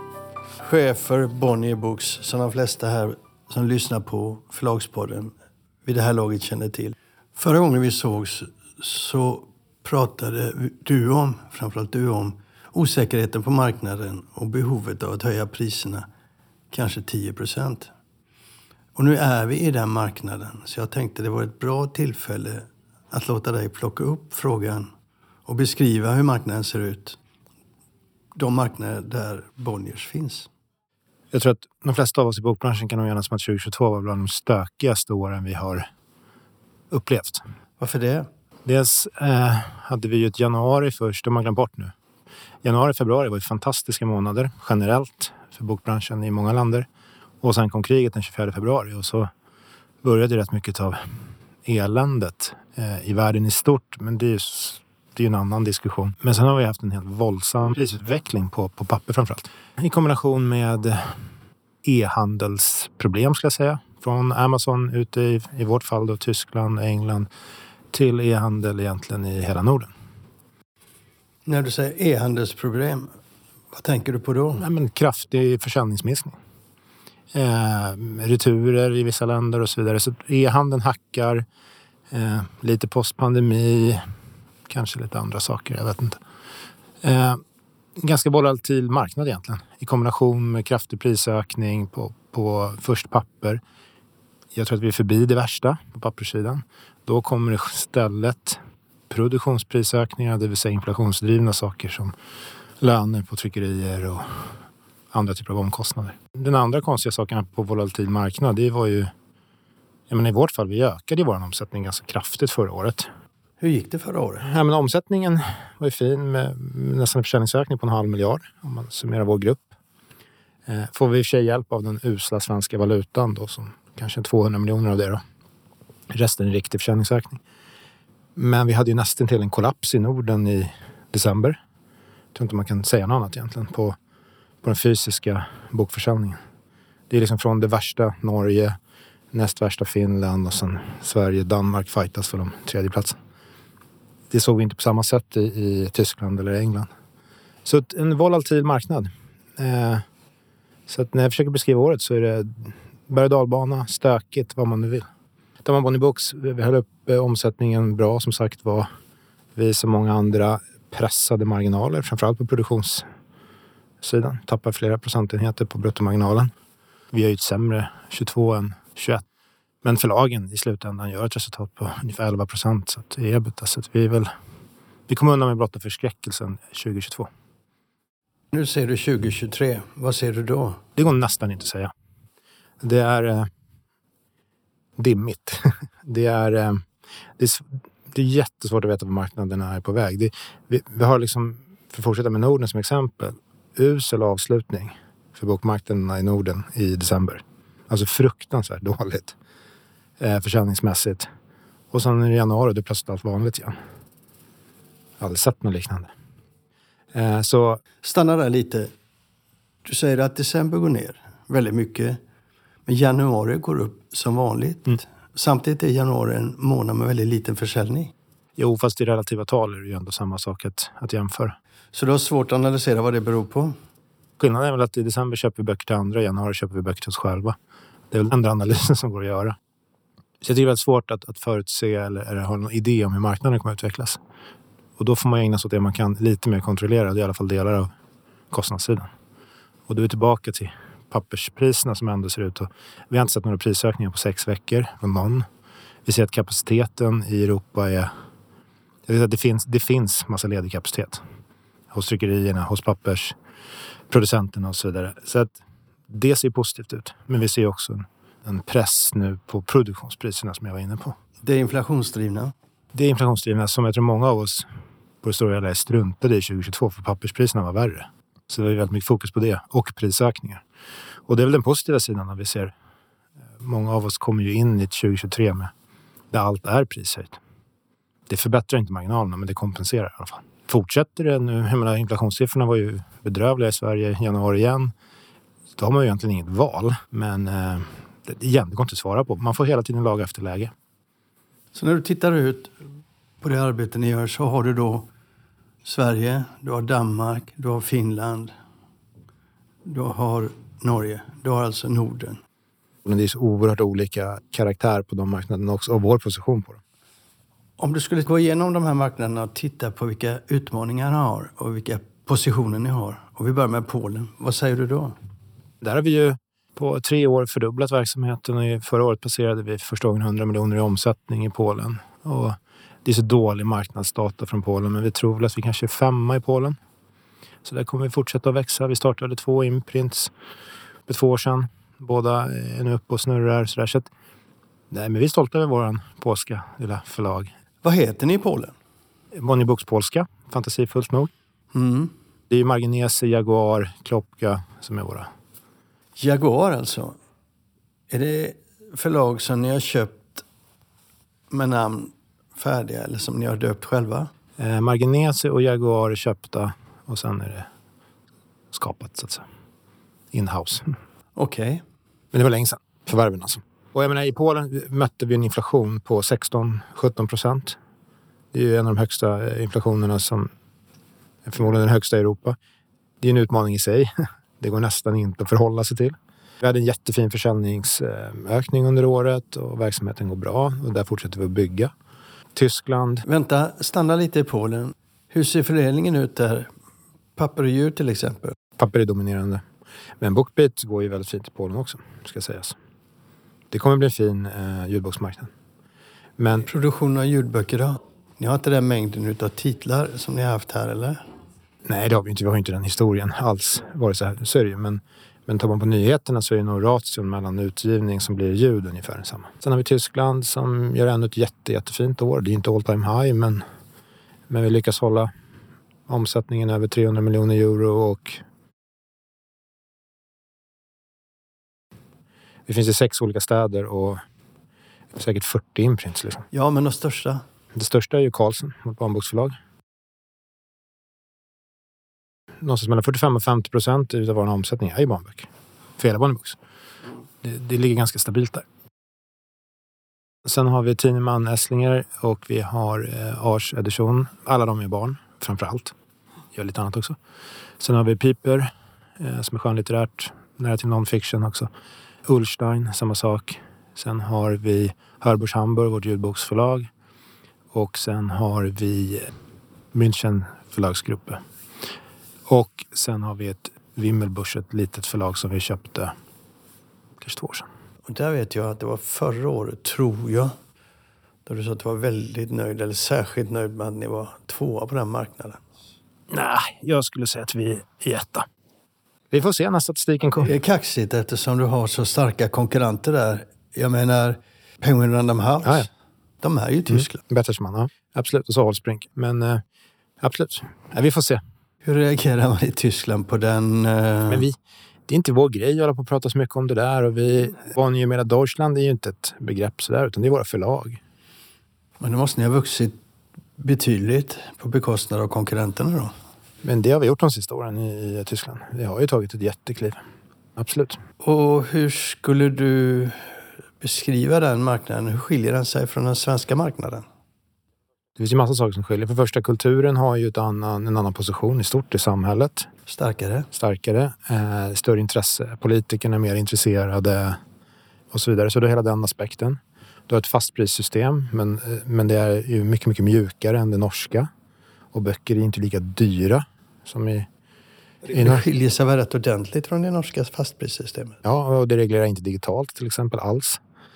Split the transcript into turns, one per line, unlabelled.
Chef för Bonnier Books, som de flesta här som lyssnar på Förlagspodden vid det här laget känner till. Förra gången vi sågs så pratade du om, framförallt du om, osäkerheten på marknaden och behovet av att höja priserna kanske 10 procent. Och nu är vi i den marknaden, så jag tänkte det var ett bra tillfälle att låta dig plocka upp frågan och beskriva hur marknaden ser ut. De marknader där Bonniers finns.
Jag tror att de flesta av oss i bokbranschen kan nog enas om att 2022 var bland de stökigaste åren vi har upplevt.
Varför det?
Dels eh, hade vi ju ett januari först, de har glömt bort nu. Januari och februari var ju fantastiska månader generellt för bokbranschen i många länder. Och sen kom kriget den 24 februari och så började rätt mycket av eländet eh, i världen i stort. Men det är ju det är en annan diskussion. Men sen har vi haft en helt våldsam prisutveckling på, på papper framförallt. I kombination med e-handelsproblem ska jag säga. Från Amazon ute i, i vårt fall då Tyskland, England till e-handel egentligen i hela Norden.
När du säger e-handelsproblem, vad tänker du på då?
Nej, men kraftig försäljningsminskning. Eh, returer i vissa länder och så vidare. Så e-handeln hackar. Eh, lite postpandemi. Kanske lite andra saker, jag vet inte. Eh, ganska volatil marknad egentligen. I kombination med kraftig prisökning på, på först papper. Jag tror att vi är förbi det värsta på papperssidan. Då kommer det istället produktionsprisökningar, det vill säga inflationsdrivna saker som löner på tryckerier och andra typer av omkostnader. Den andra konstiga saken på volatil marknad, det var ju... Jag menar, I vårt fall, vi ökade vår omsättning ganska kraftigt förra året.
Hur gick det förra året?
Ja, men omsättningen var ju fin med nästan en försäljningsökning på en halv miljard om man summerar vår grupp. Eh, får vi i och för sig hjälp av den usla svenska valutan då, som kanske 200 miljoner av det då. Resten är riktig försäljningsökning. Men vi hade ju nästan till en kollaps i Norden i december. Jag tror inte man kan säga något annat egentligen på, på den fysiska bokförsäljningen. Det är liksom från det värsta Norge, näst värsta Finland och sen Sverige, Danmark fightas för de tredje platsen. Det såg vi inte på samma sätt i, i Tyskland eller England. Så en volatil marknad. Eh, så att när jag försöker beskriva året så är det berg och dalbana, stökigt, vad man nu vill. Tar man Bonnie Books, vi höll upp eh, omsättningen bra som sagt var. Vi som många andra pressade marginaler, framförallt på produktionssidan. Tappar flera procentenheter på bruttomarginalen. Vi har ju ett sämre 22 än 21. Men förlagen i slutändan gör ett resultat på ungefär 11 procent så är ebita. Så att vi, är väl, vi kommer undan med blotta förskräckelsen 2022.
Nu ser du 2023. Vad ser du då?
Det går nästan inte att säga. Det är eh, dimmigt. det, är, eh, det, är, det är jättesvårt att veta var marknaden är på väg. Det, vi, vi har liksom, för att fortsätta med Norden som exempel, usel avslutning för bokmarknaderna i Norden i december. Alltså fruktansvärt dåligt eh, försäljningsmässigt. Och sen i januari, då är plötsligt allt vanligt igen. Jag har aldrig sett något liknande. Eh, så...
Stanna där lite. Du säger att december går ner väldigt mycket. Januari går upp som vanligt. Mm. Samtidigt är januari en månad med väldigt liten försäljning.
Jo, fast i relativa tal är det ju ändå samma sak att, att jämföra.
Så du har svårt att analysera vad det beror på?
Skillnaden är väl att i december köper vi böcker till andra, i januari köper vi böcker till oss själva. Det är väl enda analysen som går att göra. Så jag tycker det är svårt att, att förutse eller, eller ha någon idé om hur marknaden kommer att utvecklas. Och då får man ägna sig åt det man kan lite mer kontrollera. Det är i alla fall delar av kostnadssidan. Och då är vi tillbaka till papperspriserna som ändå ser ut att... Vi har inte sett några prisökningar på sex veckor från någon. Vi ser att kapaciteten i Europa är... Det finns, det finns massa ledig kapacitet. Hos tryckerierna, hos pappersproducenterna och så vidare. Så att det ser positivt ut. Men vi ser också en, en press nu på produktionspriserna som jag var inne på.
Det är inflationsdrivna?
Det är inflationsdrivna som jag tror många av oss på det stora hela struntade i 2022 för papperspriserna var värre. Så det var väldigt mycket fokus på det och prisökningar. Och det är väl den positiva sidan när vi ser. Eh, många av oss kommer ju in i 2023 med där allt är prishöjt. Det förbättrar inte marginalerna, men det kompenserar i alla fall. Fortsätter det nu, jag menar, inflationssiffrorna var ju bedrövliga i Sverige i januari igen. Då har man ju egentligen inget val, men eh, det, igen, det går inte att svara på. Man får hela tiden laga efter läge.
Så när du tittar ut på det arbete ni gör så har du då Sverige, du har Danmark, du har Finland, du har Norge. Du har alltså Norden.
Men det är så oerhört olika karaktär på de marknaderna också och vår position på dem.
Om du skulle gå igenom de här marknaderna och titta på vilka utmaningar ni har och vilka positioner ni har. Och vi börjar med Polen. Vad säger du då?
Där har vi ju på tre år fördubblat verksamheten och förra året passerade vi första gången 100 miljoner i omsättning i Polen. Och det är så dålig marknadsdata från Polen men vi tror väl att vi kanske är femma i Polen. Så där kommer vi fortsätta att växa. Vi startade två imprints för två år sedan. Båda är nu uppe och snurrar. Så, där. så att, nej, men vi är stolta över vår polska lilla förlag.
Vad heter ni i Polen?
Bonnier Books Polska, fantasifullt nog.
Mm.
Det är ju Marginese, Jaguar, Klopka som är våra.
Jaguar alltså. Är det förlag som ni har köpt med namn färdiga eller som ni har döpt själva?
Eh, Marginese och Jaguar är köpta och sen är det skapat så att säga. Inhouse.
Okej.
Men det var länge sedan. Förvärven alltså. Och jag menar, i Polen mötte vi en inflation på 16-17 procent. Det är ju en av de högsta eh, inflationerna som förmodligen den högsta i Europa. Det är en utmaning i sig. Det går nästan inte att förhålla sig till. Vi hade en jättefin försäljningsökning under året och verksamheten går bra och där fortsätter vi att bygga. Tyskland.
Vänta, stanna lite i Polen. Hur ser fördelningen ut där? Papper och djur till exempel.
Papper är dominerande. Men Bookbeat går ju väldigt fint i Polen också, ska sägas. Det kommer bli en fin eh, ljudboksmarknad. Men
Produktionen av ljudböcker då? Ni har inte den mängden utav titlar som ni har haft här eller?
nej, det har vi inte. Vi har inte den historien alls. Vare sig här. Så är det ju. Men, men tar man på nyheterna så är det nog ration mellan utgivning som blir ljud ungefär densamma. Sen har vi Tyskland som gör ännu ett jätte, jättefint år. Det är inte all time high, men, men vi lyckas hålla omsättningen över 300 miljoner euro och det finns i sex olika städer och säkert 40 imprints. Liksom.
Ja, men de största.
Det största är ju Carlsen, vårt barnboksförlag. Någonstans mellan 45 och 50 procent av vår omsättning är ju barnböcker. För hela Bonnier det, det ligger ganska stabilt där. Sen har vi Tineman Esslinger och vi har eh, Ars Edition. Alla de är barn, framför allt. Gör lite annat också. Sen har vi Piper eh, som är skönlitterärt, nära till non-fiction också. Ullstein, samma sak. Sen har vi Hörbusch Hamburg, vårt ljudboksförlag. Och sen har vi München förlagsgruppe. Och sen har vi ett Wimmelbusch, ett litet förlag som vi köpte kanske två år sedan.
Och där vet jag att det var förra året, tror jag, då du sa att du var väldigt nöjd, eller särskilt nöjd med att ni var tvåa på den marknaden.
Nej, jag skulle säga att vi är etta. Vi får se när statistiken
Det
kommer.
är kaxigt eftersom du har så starka konkurrenter där. Jag menar, Penguin Random House,
Ja, ja.
de är ju i Tyskland.
Bertelsmann, ja. Absolut. Och så Holsbrink. Men eh, absolut. Nej, vi får se.
Hur reagerar man i Tyskland på den? eh,
Men vi, det är inte vår grej att hålla på och prata så mycket om det där. Och vi, Bonnier Media Deutschland är ju inte ett begrepp sådär, utan det är våra förlag.
men då måste ni ha vuxit betydligt på bekostnad av konkurrenterna då?
Men det har vi gjort de sista åren i, i Tyskland. Vi har ju tagit ett jättekliv. Absolut.
Och hur skulle du beskriva den marknaden? Hur skiljer den sig från den svenska marknaden?
Det finns ju massa saker som skiljer. För första, kulturen har ju annan, en annan position i stort i samhället.
Starkare?
Starkare, eh, större intresse. Politikerna är mer intresserade och så vidare. Så det är hela den aspekten. Du har ett fastprissystem, men, eh, men det är ju mycket, mycket mjukare än det norska. Och böcker är inte lika dyra som i...
Det skiljer sig väl rätt ordentligt från det norska fastprissystemet?
Ja, och det reglerar inte digitalt till exempel alls.